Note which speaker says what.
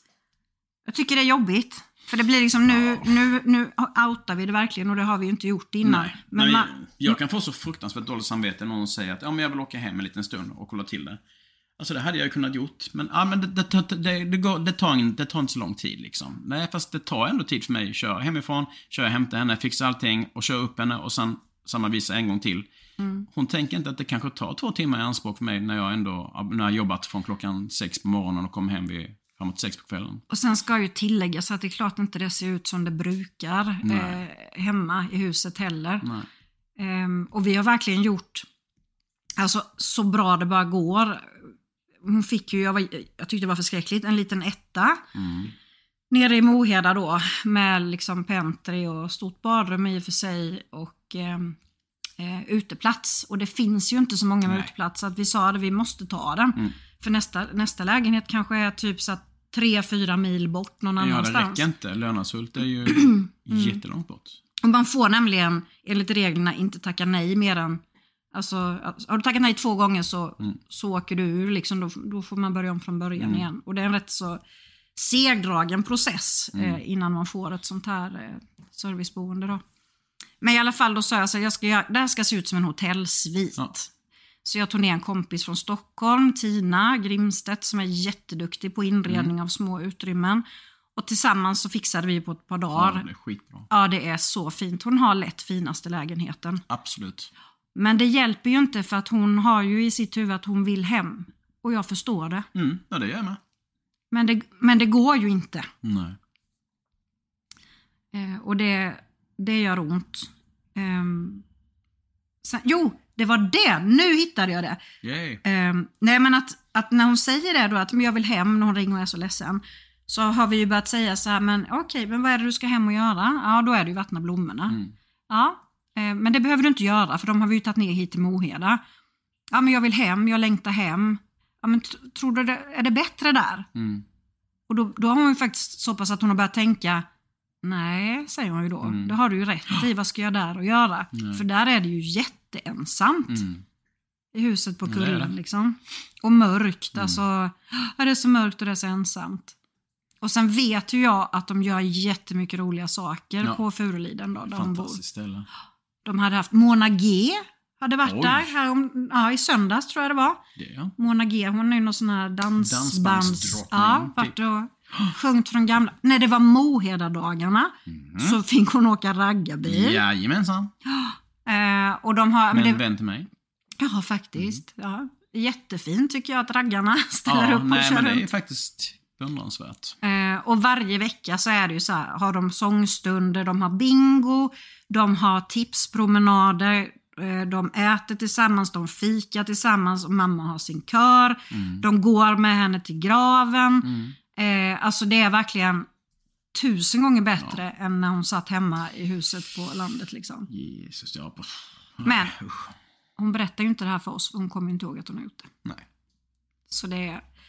Speaker 1: jag tycker det är jobbigt. För det blir liksom nu, nu, nu outar vi det verkligen och det har vi ju inte gjort innan.
Speaker 2: Nej,
Speaker 1: Men
Speaker 2: nej,
Speaker 1: man,
Speaker 2: jag kan få så fruktansvärt dåligt samvete när någon säger att ja, men jag vill åka hem en liten stund och kolla till det. Alltså det hade jag ju kunnat gjort, men, ja, men det, det, tar- det, det, går, det, tar en, det tar inte så lång tid liksom. Nej, fast det tar ändå tid för mig att köra hemifrån, köra och hämta henne, fixa allting och köra upp henne och sen samma visa en gång till.
Speaker 1: Mm.
Speaker 2: Hon tänker inte att det kanske tar två timmar i anspråk för mig när jag ändå när jag har jobbat från klockan sex på morgonen och kommer hem vid framåt sex på kvällen.
Speaker 1: Och sen ska ju tilläggas att det är klart inte det ser ut som det brukar eh,
Speaker 2: Nej.
Speaker 1: hemma i huset heller.
Speaker 2: Nej.
Speaker 1: Ehm, och vi har verkligen gjort alltså, så bra det bara går. Hon fick ju, jag, var, jag tyckte det var förskräckligt, en liten etta.
Speaker 2: Mm.
Speaker 1: Nere i Moheda då, med liksom pentry och stort badrum i och för sig. Och ehm, eh, uteplats. Och det finns ju inte så många med
Speaker 2: Nej. Mm.
Speaker 1: uteplats. Så att vi sa att vi måste ta den. För nästa, nästa lägenhet kanske är typ så att 3-4 mil bort någon
Speaker 2: Ja,
Speaker 1: annanstans.
Speaker 2: det räcker inte. Lönashult är ju jättelångt bort.
Speaker 1: Och man får nämligen enligt reglerna inte tacka nej mer än... Alltså, har du tackat nej två gånger så,
Speaker 2: Mm.
Speaker 1: så åker du ur. Liksom, då, då får man börja om från början igen. Och det är en rätt så segdragen process
Speaker 2: Mm.
Speaker 1: eh, innan man får ett sånt här eh, serviceboende. Då. Men i alla fall, då sa jag så här, jag ska, göra- det här ska se ut som en hotellsvit.
Speaker 2: Ja.
Speaker 1: Så jag tog ner en kompis från Stockholm, Tina Grimstedt, som är jätteduktig på inredning av små utrymmen. Och tillsammans så fixade vi på ett par dagar.
Speaker 2: Ja, det är skitbra.
Speaker 1: Ja, det är så fint. Hon har lätt finaste lägenheten.
Speaker 2: Absolut.
Speaker 1: Men det hjälper ju inte för att hon har ju i sitt huvud att hon vill hem. Och jag förstår det.
Speaker 2: Mm, ja, det gör jag med.
Speaker 1: Men det, men det går ju inte.
Speaker 2: Nej.
Speaker 1: Eh, och det, det gör ont. Ehm, sen, jo, det var det! Nu hittade jag det.
Speaker 2: Yay.
Speaker 1: Ehm, nej men att, att när hon säger det då att men jag vill hem när hon ringer och är så ledsen. Så har vi ju börjat säga så här, men okej, men vad är det du ska hem och göra? Ja, då är det ju vattna blommorna. Ja, eh, men det behöver du inte göra för de har vi ju tagit ner hit till Moheda. Ja, men jag vill hem, jag längtar hem. Ja, men tr- tror du det, är det bättre där?
Speaker 2: Mm.
Speaker 1: Och då, då har hon ju faktiskt så pass att hon har börjat tänka, nej, säger hon ju då.
Speaker 2: Mm.
Speaker 1: Det har du ju rätt i, vad ska jag där och göra? För där är det ju jätteensamt
Speaker 2: Mm.
Speaker 1: i huset på
Speaker 2: det är
Speaker 1: kullen.
Speaker 2: det. Mm.
Speaker 1: Liksom. Och mörkt, alltså. Ja, det är så mörkt och det är så ensamt. Och sen vet ju jag att de gör jättemycket roliga saker
Speaker 2: Ja.
Speaker 1: på Furuliden då, där de bor.
Speaker 2: Fantastiskt ställe.
Speaker 1: De hade haft Mona G. Hade varit
Speaker 2: Oj.
Speaker 1: där här om, ja, i söndags tror jag det var.
Speaker 2: Det är
Speaker 1: Mona G, hon är ju någon sån här dansbands...
Speaker 2: Dansbandsdrottning,
Speaker 1: Ja,
Speaker 2: typ.
Speaker 1: vart och sjungit från gamla... När det var Mohedadagarna
Speaker 2: Mhm.
Speaker 1: så fick hon åka raggarbil.
Speaker 2: Jajamensan.
Speaker 1: Eh, och de har...
Speaker 2: Men
Speaker 1: det-
Speaker 2: en vän till mig.
Speaker 1: Ja, faktiskt. Ja. Jättefint tycker jag att raggarna ställer upp och
Speaker 2: nej,
Speaker 1: kör
Speaker 2: men det är
Speaker 1: runt.
Speaker 2: faktiskt beundransvärt.
Speaker 1: Eh, och varje vecka så är det ju så här, har de sångstunder, de har bingo, de har tipspromenader, Eh, De äter tillsammans, de fikar tillsammans och mamma har sin kör.
Speaker 2: Mm.
Speaker 1: De går med henne till graven. Eh, alltså det är verkligen tusen gånger bättre än när hon satt hemma i huset på landet. Liksom.
Speaker 2: Jesus, ja. på-
Speaker 1: Men
Speaker 2: Usch.
Speaker 1: hon berättar ju inte det här för oss, för hon kommer ju inte ihåg att hon har gjort det.
Speaker 2: Nej.
Speaker 1: Så det är,